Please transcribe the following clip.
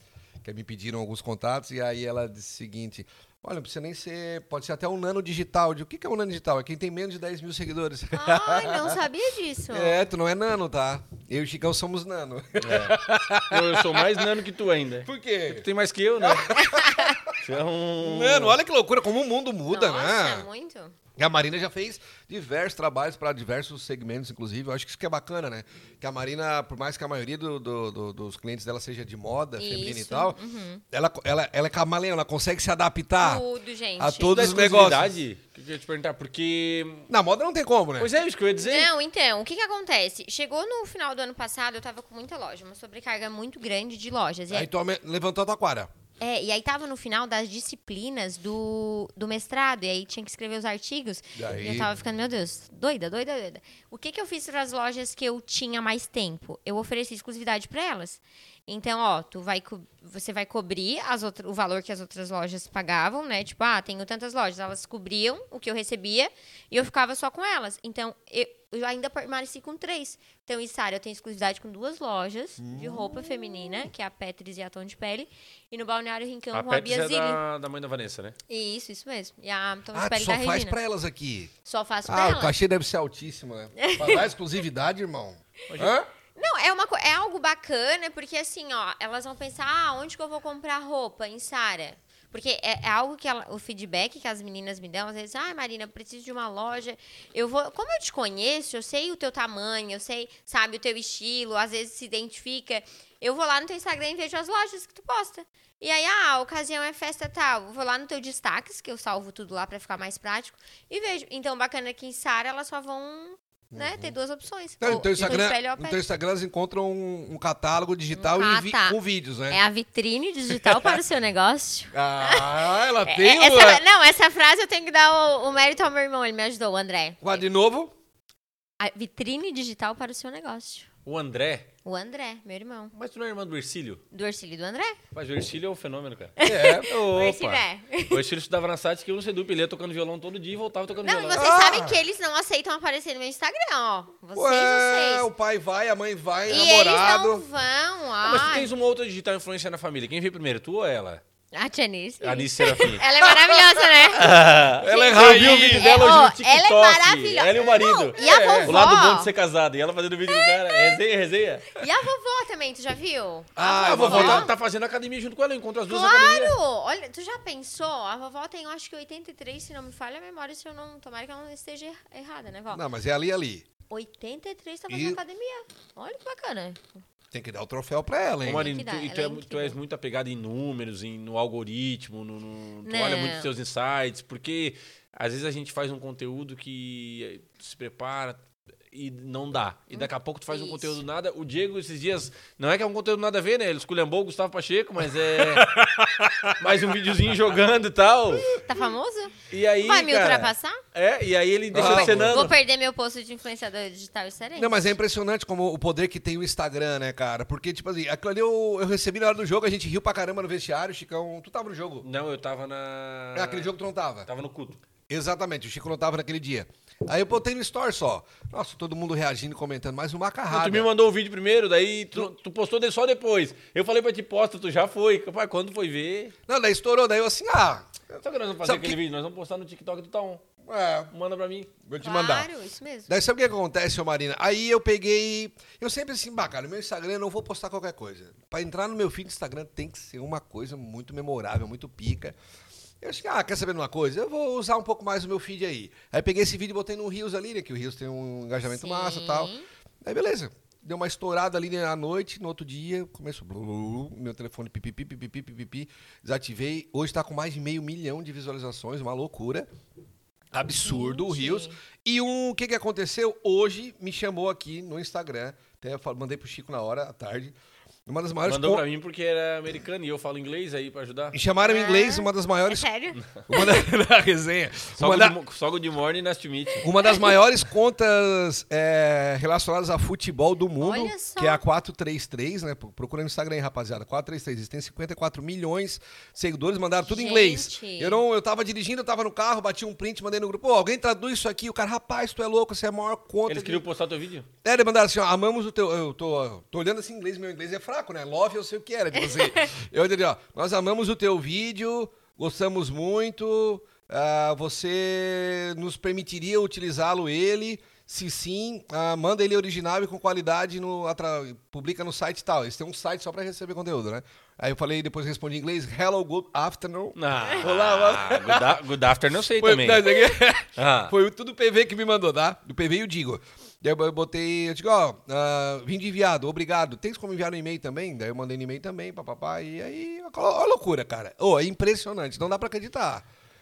que me pediram alguns contatos, e aí ela disse o seguinte, olha, não precisa nem ser, pode ser até um Nano digital. Eu digo, o que que é um Nano digital? É quem tem menos de 10 mil seguidores. Ai, não sabia disso. É, tu não é nano, tá? Eu e o Chicão somos nano. Eu, eu sou mais nano que tu ainda. Por quê? Tu tem mais que eu, né? Tu é um... Mano, olha que loucura, como o mundo muda, Nossa, né? muito. E a Marina já fez diversos trabalhos para diversos segmentos, inclusive. Eu acho que isso que é bacana, né? Que a Marina, por mais que a maioria do- do- do- dos clientes dela seja de moda, feminina e Isso, tal, Uhum. ela, ela, ela é camaleão, ela consegue se adaptar Tudo, gente. Ah, a todos os Da negócios. exclusividade, que eu ia te perguntar, porque... Na moda não tem como, né? Pois é, isso que eu ia dizer. Não, então, o que que acontece? Chegou no final do ano passado, eu tava com muita loja, uma sobrecarga muito grande de lojas. E Aí tu aume- levantou a taquara. É, e aí tava no final das disciplinas do, do mestrado, e aí tinha que escrever os artigos. E aí? eu tava ficando, meu Deus, doida, doida, doida. O que que eu fiz para as lojas que eu tinha mais tempo? Eu ofereci exclusividade para elas. Então, ó, tu vai co- você vai cobrir as outra, o valor que as outras lojas pagavam, né? Tipo, ah, tenho tantas lojas, elas cobriam o que eu recebia e eu ficava só com elas. Então, eu, eu ainda permaneci com três. Então, em Sara, eu tenho exclusividade com duas lojas de Hum. roupa feminina, que é a Petris e a Tom de Pele, e no Balneário Rincão A com a Pets Bia é Zilli. da, da mãe da Vanessa, né? Isso, isso mesmo. E Então, a Tom de Ah, tu Pele só da faz Regina. pra elas aqui. Só faço pra Ah, o elas. cachê deve ser altíssimo, né? Falar exclusividade, irmão. Hã? Não, é, uma, co- é algo bacana, porque assim, ó, elas vão pensar, ah, onde que eu vou comprar roupa? Em Sara. Porque é, é algo que ela- o feedback que as meninas me dão, às vezes, ah, Marina, eu preciso de uma loja. Eu vou. Como eu te conheço, eu sei o teu tamanho, eu sei, sabe, o teu estilo, às vezes se identifica. Eu vou lá no teu Instagram e vejo as lojas que tu posta. E aí, ah, a ocasião é festa tal. Vou lá no teu destaques, que eu salvo tudo lá pra ficar mais prático, e vejo. Então, bacana que em Sara elas só vão. Né? Ter duas opções. Uhum. Não, Então, no Ou- ou teu Instagram, de pele ou a no pele. teu Instagram eles encontram um, um catálogo digital Ah, e vi- tá. com vídeos, né? É a vitrine digital para o seu negócio? Ah, ela É, tem essa- o... não, essa frase eu tenho que dar o, o mérito ao meu irmão, ele me ajudou, o André. Vá de novo. A vitrine digital para o seu negócio. O André. O André, meu irmão. Mas tu não é irmã do Ercílio? Do Ercílio e do André? Mas o Ercílio é um fenômeno, cara. É. O Opa! Ercílio é. O Ercílio estudava na SAT que eu não sei duplo, ele ia tocando violão todo dia e voltava tocando Não, e violão. vocês Ah! sabem que eles não aceitam aparecer no meu Instagram, ó. Vocês, Ué, vocês. o pai vai, a mãe vai, E namorado. eles não vão, Ah, ó. mas tu tens uma outra digital influência na família. Quem veio primeiro, tu ou ela? A Janice. A Alice Serafim. Ela é maravilhosa, né? ela é rainha. Eu vi o vídeo dela hoje ó, no TikTok. Ela é maravilhosa. Ela e o marido. É, Não, e a O lado bom de vovó? ser casado. E ela fazendo vídeo do cara. Resenha, resenha. E a vovó também, tu já viu? Ah, a eu vou vovó voltar. tá, tá fazendo academia junto com ela. Eu encontro as duas na academia. Claro! Olha, tu já pensou? A vovó tem, eu acho que 83, se não me falha a memória, se eu não. Tomara que ela não esteja er- errada, né, vó? Não, mas é ali, ali. 83 tá fazendo E- academia. Olha que bacana. Tem que dar o troféu pra ela, Ô, hein? Marina, que tu, dá, e tu ela é é mu- tu és incrível. muito apegado em números, em, no algoritmo, no, no- tu Não. olha muito os teus insights, porque às vezes a gente faz um conteúdo que eh, se prepara, e não dá. E daqui a pouco tu faz um Isso. conteúdo nada. O Diego, esses dias, não é que é um conteúdo nada a ver, né? Ele esculhambou o Gustavo Pacheco, mas é. mais um videozinho jogando e tal. Tá famoso? E aí. Vai me cara, ultrapassar? É, e aí ele deixou Ah, ah, vou- Vou perder meu posto de influenciador digital e serei. Não, mas é impressionante como o poder que tem o Instagram, né, cara? Porque, tipo assim, aquilo ali eu, eu recebi na hora do jogo, a gente riu pra caramba no vestiário, Chicão. Tu tava no jogo? Não, eu tava na. É, aquele jogo tu não tava. Tava no culto. Exatamente, o Chico não tava naquele dia. Aí eu botei no Store só. Nossa, todo mundo reagindo, comentando, mas uma Não, carrada. tu me mandou o vídeo primeiro, daí tu, tu postou de- só depois. Eu falei pra ti, posta, tu já foi. Pai, quando foi ver? Não, daí estourou, daí eu assim, ah, Sabe o que nós vamos fazer Sabe aquele que- vídeo? Nós vamos postar no TikTok do Taon. é, Manda pra mim. vou te claro, mandar. isso mesmo. Daí sabe o que acontece, ô Marina? Aí eu peguei. Eu sempre assim, bah, cara, meu Instagram eu não vou postar qualquer coisa. Pra entrar no meu feed do Instagram tem que ser uma coisa muito memorável, muito pica. Eu achei, ah, quer saber de uma coisa? Eu vou usar um pouco mais o meu feed aí. Aí peguei esse vídeo e botei no Rios ali, né? Que o Rios tem um engajamento Sim. massa e tal. Aí beleza. Deu uma estourada ali né, à noite, no outro dia, começou. blu, blu, blu, meu telefone pipipi, pipipi, pipipi. Desativei. Hoje tá com mais de meio milhão de visualizações, uma loucura. Absurdo o Gente. Rios. E um, o que, que aconteceu? Hoje me chamou aqui no Instagram, até eu fal- mandei pro Chico na hora, à tarde. Uma das maiores. Mandou con- pra mim porque era americano e eu falo inglês aí pra ajudar. E chamaram em inglês, uma das É maiores. sério? Uma da, da resenha. Só Uma, da- good, mo- só good morning, nice to meet. you. uma das maiores contas é, relacionadas a futebol do mundo, Olha só. que é a 433, né? Pro- Procura no Instagram aí, rapaziada. 433, eles têm 54 milhões de seguidores, mandaram tudo em inglês. Gente. Eu não, eu tava dirigindo, eu tava no carro, bati um print, mandei no grupo, pô, alguém traduz isso aqui, o cara, rapaz, tu é louco, você é a maior conta. Eles de- queriam postar teu vídeo? É, eles mandaram assim, ó, amamos o teu. Eu tô, eu tô olhando assim em inglês, meu inglês é fraco, né? Love, eu sei o que era. Tipo assim, eu entendi, ó. Nós amamos o teu vídeo, gostamos muito. ah, você nos permitiria utilizá-lo ele? Se sim, ah, manda ele original e com qualidade no. atra- publica no site e tal. Eles têm um site só pra receber conteúdo, né? Aí eu falei, depois eu respondi em inglês, hello, good afternoon. Ah, Olá, olá. good, a- good afternoon eu sei Foi, também. não, isso aqui- Ah. Foi tudo o PV que me mandou, tá? Do PV e o Digo. Daí eu botei, eu digo, ó, ah, vim de enviado, obrigado. Tens como enviar no e-mail também? Daí eu mandei no e-mail também, papapá. E aí, ó, a loucura, cara. Ô, é impressionante, não dá pra acreditar.